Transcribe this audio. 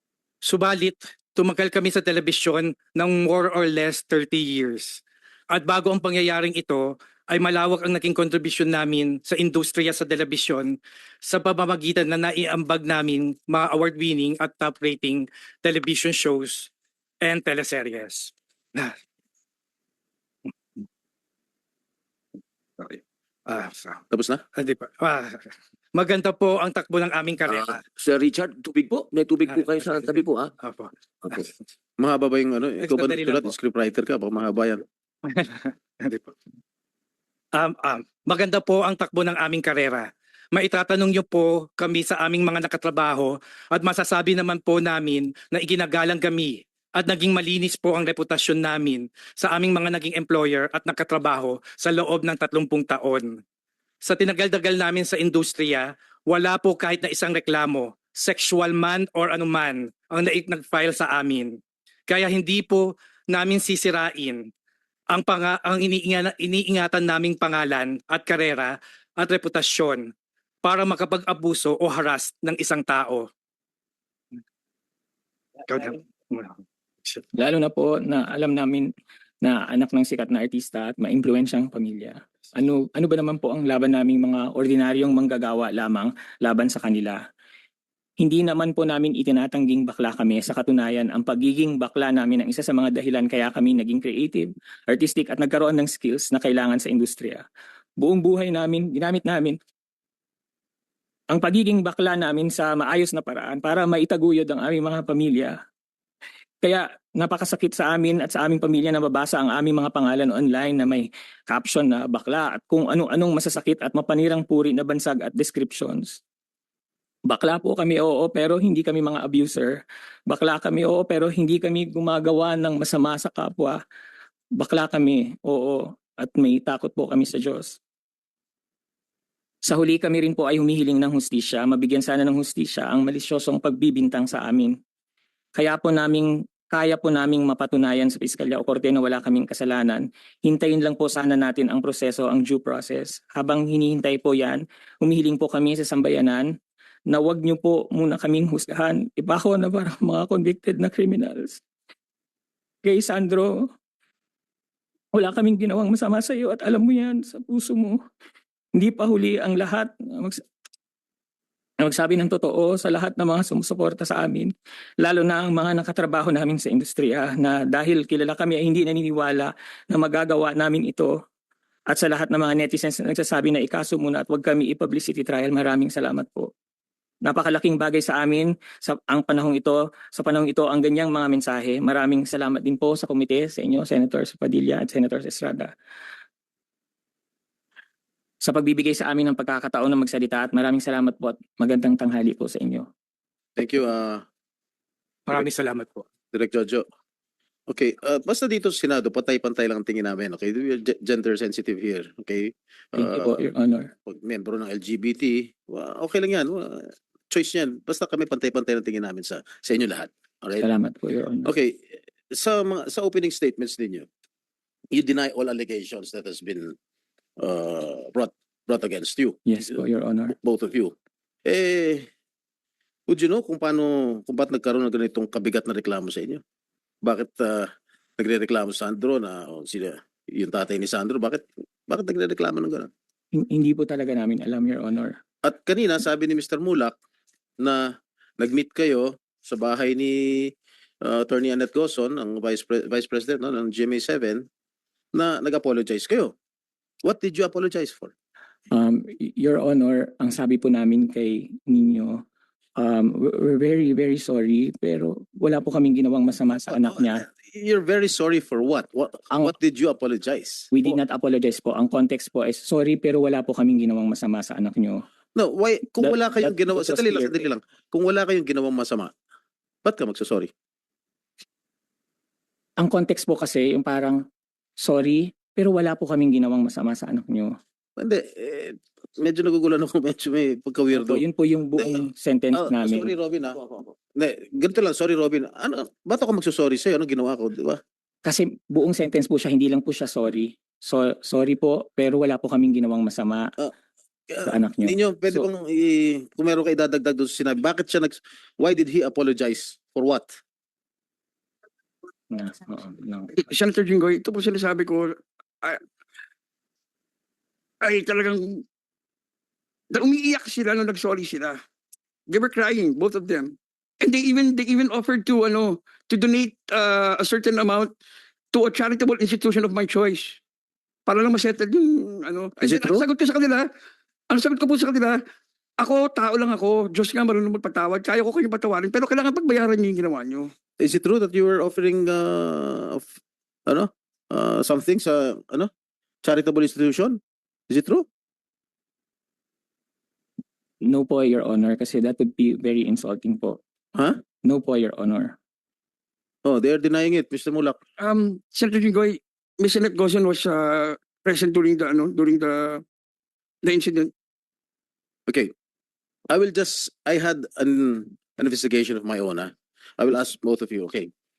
Subalit, tumagal kami sa telebisyon ng more or less 30 years. At bago ang pangyayaring ito, ay malawak ang naging kontribusyon namin sa industriya sa telebisyon sa pamamagitan na naiambag namin mga award-winning at top-rating television shows and teleseries. Sorry. Ah, sa- Tapos na? ah, di pa. Ah, maganda po ang takbo ng aming karera. Ah, Sir Richard, tubig po. May tubig po kayo sa tabi po, ha? Opo. Opo. Mahaba ba yung ano? Ikaw ba Sandali lang po. scriptwriter ka? Baka mahaba yan. Hindi po. Um, um, maganda po ang takbo ng aming karera. Maitatanong niyo po kami sa aming mga nakatrabaho at masasabi naman po namin na iginagalang kami at naging malinis po ang reputasyon namin sa aming mga naging employer at nakatrabaho sa loob ng 30 taon. Sa tinagal-dagal namin sa industriya, wala po kahit na isang reklamo, sexual man or anuman, ang nag-file sa amin. Kaya hindi po namin sisirain ang panga, ang iniingatan, iniingatan naming pangalan at karera at reputasyon para makapag-abuso o harass ng isang tao. Ikaw na. Lalo na po na alam namin na anak ng sikat na artista at maimpluwensyang pamilya. Ano ano ba naman po ang laban naming mga ordinaryong manggagawa lamang laban sa kanila? Hindi naman po namin itinatangging bakla kami sa katunayan ang pagiging bakla namin ang isa sa mga dahilan kaya kami naging creative, artistic at nagkaroon ng skills na kailangan sa industriya. Buong buhay namin, ginamit namin ang pagiging bakla namin sa maayos na paraan para maitaguyod ang aming mga pamilya. Kaya napakasakit sa amin at sa aming pamilya na mabasa ang aming mga pangalan online na may caption na bakla at kung ano-anong masasakit at mapanirang puri na bansag at descriptions. Bakla po kami, oo, pero hindi kami mga abuser. Bakla kami, oo, pero hindi kami gumagawa ng masama sa kapwa. Bakla kami, oo, at may takot po kami sa Diyos. Sa huli kami rin po ay humihiling ng hustisya, mabigyan sana ng hustisya ang malisyosong pagbibintang sa amin. Kaya po naming kaya po naming mapatunayan sa piskalya o korte na wala kaming kasalanan. Hintayin lang po sana natin ang proseso, ang due process. Habang hinihintay po yan, humihiling po kami sa sambayanan na wag niyo po muna kaming husgahan. Iba ko na parang mga convicted na criminals. Kay Sandro, wala kaming ginawang masama sa iyo at alam mo yan sa puso mo. Hindi pa huli ang lahat. Mags- magsabi ng totoo sa lahat ng mga sumusuporta sa amin, lalo na ang mga nakatrabaho namin sa industriya na dahil kilala kami ay hindi naniniwala na magagawa namin ito. At sa lahat ng mga netizens na nagsasabi na ikaso muna at huwag kami i-publicity trial, maraming salamat po. Napakalaking bagay sa amin sa ang panahong ito, sa panahong ito ang ganyang mga mensahe. Maraming salamat din po sa komite, sa inyo, Senator Padilla at Senator Estrada sa pagbibigay sa amin ng pagkakataon na magsalita at maraming salamat po at magandang tanghali po sa inyo. Thank you, uh, Maraming salamat po. Direk Jojo. Okay, uh, basta dito sa Senado, patay-pantay lang ang tingin namin. Okay, we are ge- gender sensitive here. Okay, Thank you po, Uh, Your Honor. pag membro ng LGBT, wa- okay lang yan. Wa- choice yan. Basta kami pantay-pantay lang tingin namin sa sa inyo lahat. Alright? Salamat po, Your Honor. Okay, sa mga sa opening statements ninyo, you deny all allegations that has been uh, brought brought against you, Yes po, Your Honor. both of you. Eh, would you know kung paano, kung ba't nagkaroon ng ganitong kabigat na reklamo sa inyo? Bakit uh, nagre-reklamo si Sandro na oh, sila, yung tatay ni Sandro, bakit bakit nagre-reklamo ng gano'n? Hin- Hindi po talaga namin alam, Your Honor. At kanina sabi ni Mr. Mulak na nag-meet kayo sa bahay ni uh, Attorney Annette Goson, ang Vice, Pre- Vice President no, ng GMA7, na nag-apologize kayo. What did you apologize for? Um, Your Honor, ang sabi po namin kay ninyo, um, we're very, very sorry, pero wala po kaming ginawang masama sa anak niya. You're very sorry for what? What, Ang- what did you apologize? We did not apologize po. Ang context po is, sorry, pero wala po kaming ginawang masama sa anak niyo. No, why, kung That- wala kayong that- ginawa, was sandali lang, clear. sandali lang. Kung wala kayong ginawang masama, ba't ka magsasorry? Ang context po kasi, yung parang, sorry, pero wala po kaming ginawang masama sa anak niyo. Hindi, eh, medyo nagugulan ako, medyo may pagka-weirdo. So, yun po yung buong sentence Ah, namin. sorry, Robin, ha? Hindi, ganito lang, sorry, Robin. Ano, ba't ako magsasorry sa'yo? Ano ginawa ko, di ba? Kasi buong sentence po siya, hindi lang po siya sorry. So, sorry po, pero wala po kaming ginawang masama sa anak niyo. Hindi nyo, pwede So- kong, i- kung meron kayo idadagdag doon sa sinabi, bakit siya nag, why did he apologize? For what? Na, oo, no. Senator Jinggoy, ito po sinasabi ko, ay, ay talagang, na umiiyak sila nung nag-sorry sila. They were crying, both of them. And they even, they even offered to, ano, to donate uh, a certain amount to a charitable institution of my choice. Para lang masettle yung, ano. Is it true? Ang sagot ko sa kanila, ang sagot ko po sa kanila, ako, tao lang ako. Diyos nga marunong magpatawad. Kaya ko kayong patawarin. Pero kailangan pagbayaran niyo yung ginawa niyo. Is it true that you were offering, uh, of, ano, uh, something sa, ano, charitable institution? Is it true? no po, Your Honor, kasi that would be very insulting po. Huh? No po, Your Honor. Oh, they are denying it, Mr. Mulak. Um, Senator Jinggoy, Ms. Annette Gozon was uh, present during the ano during the the incident. Okay. I will just, I had an, an investigation of my own, ah. I will ask both of you, okay.